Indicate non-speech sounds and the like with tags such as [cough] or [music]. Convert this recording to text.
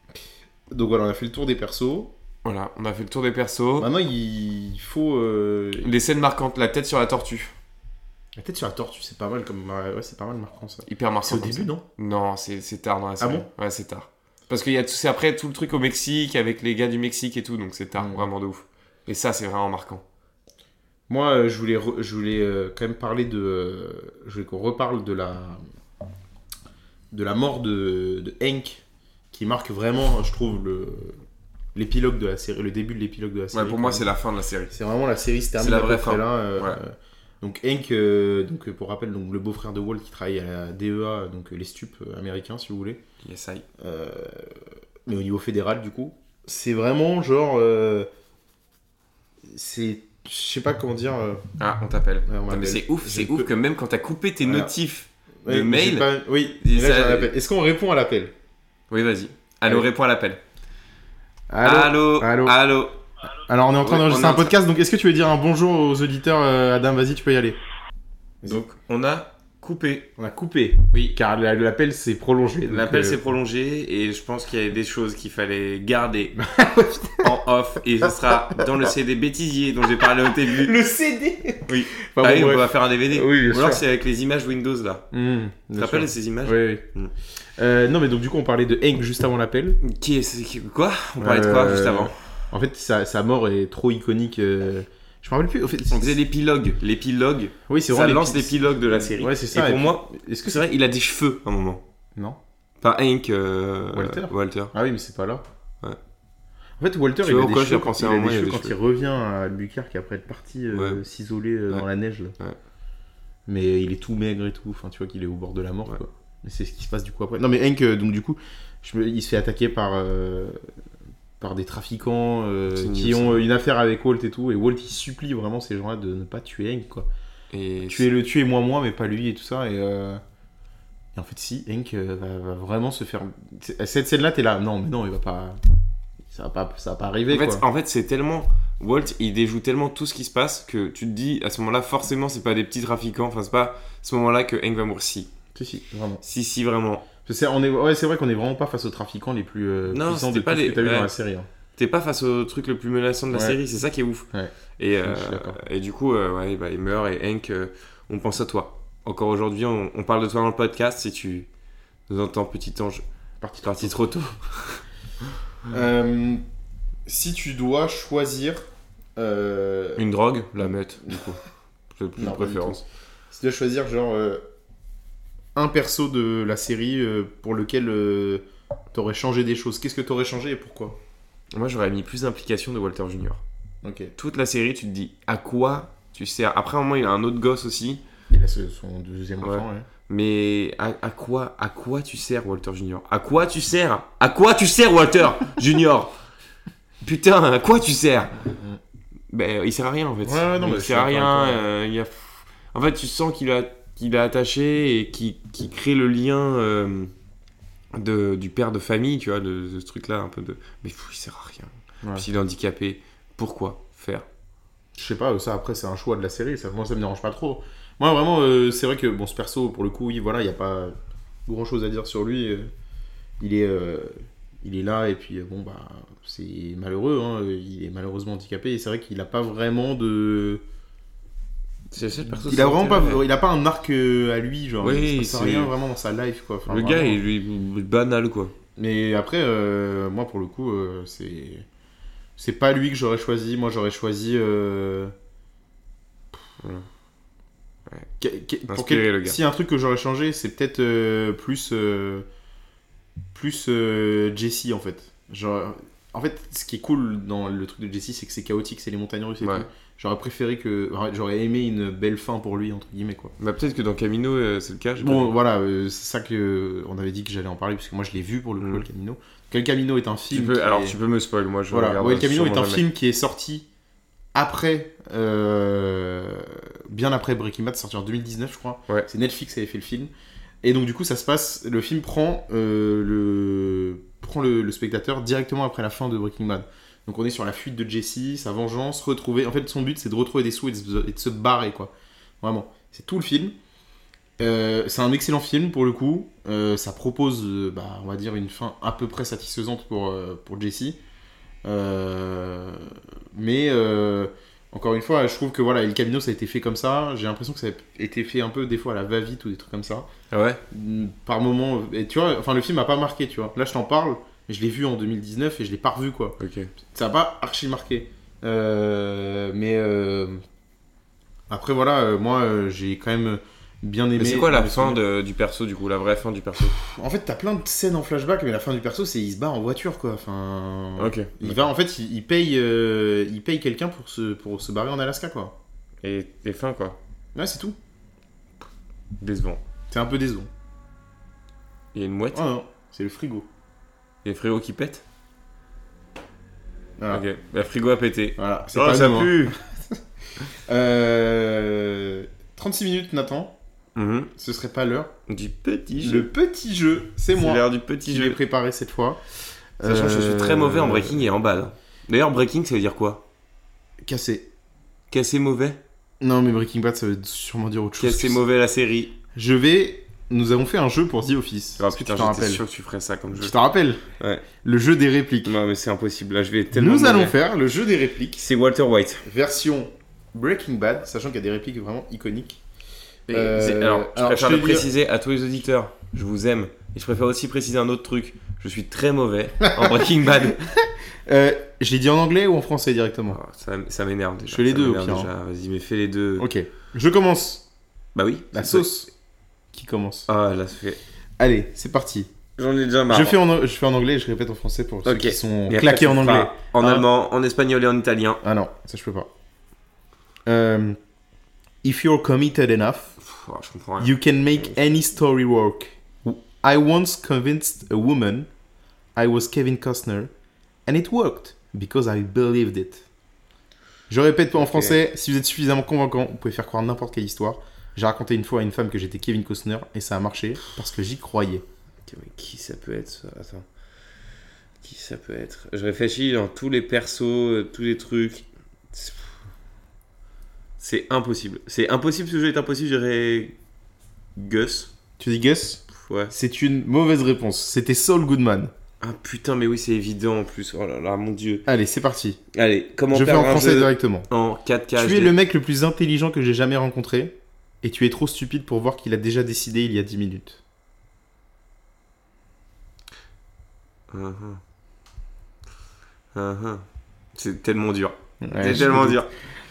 Donc voilà, on a fait le tour des persos. Voilà, on a fait le tour des persos. Maintenant, il il faut. euh, Les scènes marquantes, la tête sur la tortue. La tête sur la tortue, c'est pas mal comme. Ouais, c'est pas mal marquant ça. Hyper marquant. C'est au comme début, ça. non Non, c'est c'est tard dans la série. Ah bon Ouais, c'est tard. Parce qu'il y a tout, c'est après tout le truc au Mexique avec les gars du Mexique et tout, donc c'est tard, Mm. vraiment de ouf. Et ça, c'est vraiment marquant. Moi, euh, je voulais, re- je voulais euh, quand même parler de. euh, je voulais qu'on reparle de la. de la mort de, de Hank, qui marque vraiment, je trouve, le l'épilogue de la série, le début de l'épilogue de la série. Ouais, pour moi, c'est la fin de la série. C'est vraiment la série se termine C'est la à peu vraie près fin. là. euh, Ouais. euh, donc Hank, euh, donc, euh, pour rappel, donc, le beau-frère de Walt qui travaille à la DEA, donc euh, les stupes euh, américains, si vous voulez. Yes, I. Euh, mais au niveau fédéral du coup, c'est vraiment genre, euh, c'est, je sais pas comment dire, euh, Ah, on t'appelle. Ouais, on Putain, mais m'appelle. c'est ouf, J'ai c'est peu- ouf que même quand t'as coupé tes Voilà. notifs. ouais, Le j'ai mail pas- oui, Et là, j'ai ça- un appel. Est-ce qu'on répond à l'appel Oui, vas-y. Allô, Allez. réponds à l'appel. Allô Allô, Allô. allô. Alors on est en train Ouais, d'enregistrer on est un en train- podcast, donc est-ce que tu veux dire un bonjour aux auditeurs, euh, Adam Vas-y, tu peux y aller. Vas-y. Donc, on a coupé. On a coupé, Oui. car la- l'appel s'est prolongé. donc, L'appel euh, s'est prolongé et je pense qu'il y avait des choses qu'il fallait garder [laughs] en off et ce sera dans le CD bêtisier dont j'ai parlé au début. Le CD. Oui. Enfin, Ah bon, oui, on bref. va faire un DVD. Oui, bien Ou alors sûr. c'est avec les images Windows là. Mmh, Tu bien te rappelles sûr. ces images Oui, oui. Mm. Euh, non mais donc du coup on parlait de Hank juste avant l'appel. Qui est, c'est- qui- Quoi On parlait de quoi Euh, juste avant En fait, sa, sa mort est trop iconique. euh, Je me rappelle plus. En fait, On disait l'épilogue. L'épilogue, Oui, c'est ça vraiment lance l'épi- l'épilogue de la série. Ouais, c'est ça, Et et pour puis- moi, Est-ce que c'est vrai, il a des cheveux à un moment. Non. Enfin, Hank, euh, Walter. Walter. Ah oui, mais c'est pas là. Ouais. En fait, Walter, Tu il vois a des pourquoi j'ai cheveux quand, pensé il, à a un des moment, il a cheveux des quand il cheveux. revient à Albuquerque après être parti euh, Ouais. s'isoler euh, dans Ouais. la neige. Là. Ouais. Mais il est tout maigre et tout. Enfin, tu vois qu'il est au bord de la mort. Ouais. quoi. Mais c'est ce qui se passe du coup après. Non, mais Hank, euh, donc du coup, je me- il se fait attaquer par. euh, par des trafiquants euh, C'est qui nul, ont euh, une affaire avec Walt et tout et Walt il supplie vraiment ces gens-là de ne pas tuer Hank quoi. Et tuer le tuer moi moi mais pas lui et tout ça et, euh, et en fait si Hank euh, va, va vraiment se faire C'est- à cette scène là t'es là non mais non il va pas ça va pas ça va pas arriver En fait, quoi en fait, c'est tellement. Walt, il déjoue tellement tout ce qui se passe que tu te dis, à ce moment-là, forcément, c'est pas des petits trafiquants. Enfin, c'est pas à ce moment-là que Hank va mourir. Si, si si vraiment si, si, vraiment. Parce que c'est on est ouais c'est vrai qu'on est vraiment pas face aux trafiquants les plus euh, Non, puissants de c'était pas tout ce les- que t'as vu ouais. dans la série hein. T'es pas face au truc le plus menaçant de la Ouais. série, c'est ça qui est ouf. Ouais. Et, Je suis euh, d'accord. et du coup, euh, ouais, bah, il meurt et Hank, euh, on pense à toi. Encore aujourd'hui, on, on parle de toi dans le podcast si tu nous entends, petit ange. Parti trop Parti trop tôt. Euh, si tu dois choisir euh, [laughs] Une drogue, la meute, du coup. Plus plus de Non, pas du préférence. Si tu dois choisir genre euh, un perso de la série euh, pour lequel euh, t'aurais changé des choses, qu'est-ce que t'aurais changé et pourquoi Moi, j'aurais mis plus d'implication de Walter Jr. Ok. toute la série, tu te dis à quoi tu sers. Après, au moins, il a un autre gosse aussi, Il a ce- son deuxième hein. Ouais. enfant. ouais. mais à, à quoi, à quoi tu sers, Walter Junior À quoi tu sers À quoi tu sers, Walter [laughs] Junior Putain, à quoi tu sers Ben, il sert à rien en fait. Ouais, ouais, non, mais il je suis sert à d'accord rien. avec toi. euh, il y a... En fait, tu sens qu'il a, qu'il a attaché et qui crée le lien euh, de, du père de famille, tu vois, de, de ce truc-là, un peu de. Mais pff, il sert à rien. Ouais. Puis il est handicapé. Pourquoi faire Je sais pas, euh, ça après c'est un choix de la série, ça, moi ça me dérange pas trop. Moi vraiment, euh, c'est vrai que bon, ce perso, pour le coup, oui, voilà, il n'y a pas grand chose à dire sur lui. euh, il, est, euh, il est là et puis euh, bon, bah, c'est malheureux, hein, euh, il est malheureusement handicapé et c'est vrai qu'il n'a pas vraiment de. C'est ça le perso. Il a vraiment pas, il a pas un arc euh, à lui, genre, Oui, il se passe c'est- rien vraiment dans sa life quoi. Enfin, le vraiment. gars il il est banal quoi. Mais après, euh, moi pour le coup, euh, c'est. C'est pas lui que j'aurais choisi. Moi, j'aurais choisi. euh, que- que- pour Inspiré, quel- le gars. Si un truc que j'aurais changé, c'est peut-être euh, plus. euh, plus euh, Jesse, en fait. Genre, en fait, ce qui est cool dans le truc de Jesse, c'est que c'est chaotique, c'est les montagnes russes et Ouais. tout. J'aurais préféré que. J'aurais aimé une belle fin pour lui, entre guillemets, quoi. Bah, peut-être que dans Camino, euh, c'est le cas. j'ai pas Bon, vu. voilà, euh, c'est ça que euh, on avait dit que j'allais en parler, parce que moi je l'ai vu pour le coup, Mhm. El Camino. Que El Camino est un Tu film. peux- qui alors, est- tu peux me spoil, moi je Voilà, regarde ouais, El Camino est sûrement un jamais. film qui est sorti après. euh, bien après Breaking Bad, sorti en 2019, je crois. Ouais. C'est Netflix qui avait fait le film. Et donc, du coup, ça se passe. Le film prend, euh, le, prend le, le spectateur directement après la fin de Breaking Bad. Donc, on est sur la fuite de Jesse, sa vengeance, retrouver. En fait, son but, c'est de retrouver des sous et de, se- et de se barrer, quoi. Vraiment. C'est tout le film. Euh, c'est un excellent film pour le coup. Euh, ça propose, euh, bah, on va dire, une fin à peu près satisfaisante pour, euh, pour Jesse. Euh, mais euh, encore une fois, je trouve que voilà, El Camino ça a été fait comme ça. J'ai l'impression que ça a été fait un peu des fois à la va-vite ou des trucs comme ça. Ah ouais Mm, Par moment, et tu vois, enfin le film m'a pas marqué, tu vois. Là, je t'en parle, je l'ai vu en 2019 et je l'ai pas revu quoi Ok. ça n'a pas archi marqué. Euh, mais euh, après, voilà, euh, moi euh, j'ai quand même bien aimé. Mais c'est quoi la dans les fin souvenirs. de- du perso, du coup, la vraie fin du perso En fait, t'as plein de scènes en flashback, mais la fin du perso, c'est il se bat en voiture quoi. Enfin, Ok. il va en fait, il, il paye, euh, il paye quelqu'un pour se, pour se barrer en Alaska quoi. Et, et fin, quoi. Ouais, c'est tout. Décevant. C'est un peu décevant. Il y a une mouette Oh non, c'est le frigo. Il y a le frigo qui pète Voilà, Ok. Le frigo a pété. Voilà, Ah. c'est Oh, pas ça nous, hein. pue Euh, 36 minutes, Nathan. Mhm. Ce serait pas l'heure. Du petit Le jeu. petit jeu, c'est moi. l'heure du petit qui l'ai jeu. préparé cette fois. Sachant que je suis très mauvais en Euh, breaking et en bad. hein. D'ailleurs, breaking, ça veut dire quoi Cassé. Casser mauvais Non, mais Breaking Bad, ça veut sûrement dire autre chose. Casser que ça. mauvais la série. Je vais. Nous avons fait un jeu pour The Office. Ah Est-ce que putain, tu t'en j'étais rappelles sûr que tu ferais ça comme Tu jeu. t'en rappelles Ouais. Le jeu des répliques. Non, mais c'est impossible. Là, je vais être tellement. Nous allons mauvais. faire le jeu des répliques, C'est Walter White. version Breaking Bad, sachant qu'il y a des répliques vraiment iconiques. Et Euh, c'est- alors, je alors, préfère je te le dis- préciser à tous les auditeurs. Je vous aime. Et je préfère aussi préciser un autre truc. Je suis très [laughs] mauvais en Breaking Bad. Euh, je l'ai dit en anglais ou en français directement Oh, ça ça m'énerve déjà. Je fais les ça deux, au m'énerve pire, déjà. hein. Vas-y, mais fais les deux. Ok. Je commence. Bah oui. La c'est- sauce qui commence. Ah, là, ça fait. Allez, c'est parti. J'en ai déjà marre. Je fais, en, je fais en anglais et je répète en français pour ceux Ok. qui sont Mais après, claqués ça en se anglais. fera En Ah. allemand, en espagnol et en italien. Ah non, ça je peux pas. Euh, if you're committed enough, Pff, oh, je comprends rien. you can make any story work. I once convinced a woman I was Kevin Costner, and it worked because I believed it. Je répète en français, si vous êtes suffisamment convaincant, vous pouvez faire croire n'importe quelle histoire. J'ai raconté une fois à une femme que j'étais Kevin Costner et ça a marché parce que j'y croyais. Ok, mais qui ça peut être ça Attends. Qui ça peut être Je réfléchis dans tous les persos, euh, tous les trucs. C'est- C'est impossible. C'est impossible, ce jeu est impossible, je dirais. Gus. Tu dis Gus Pff, Ouais. C'est une mauvaise réponse. C'était Saul Goodman. Ah putain, mais oui, c'est évident en plus. Oh là là, mon dieu. Allez, c'est parti. Allez, comment Je fais faire en un français jeu directement. en 4K Tu es HD? le mec le plus intelligent que j'ai jamais rencontré et tu es trop stupide pour voir qu'il a déjà décidé il y a 10 minutes. Mhm. Mhm. C'est tellement dur. Ouais, c'est je- tellement dur.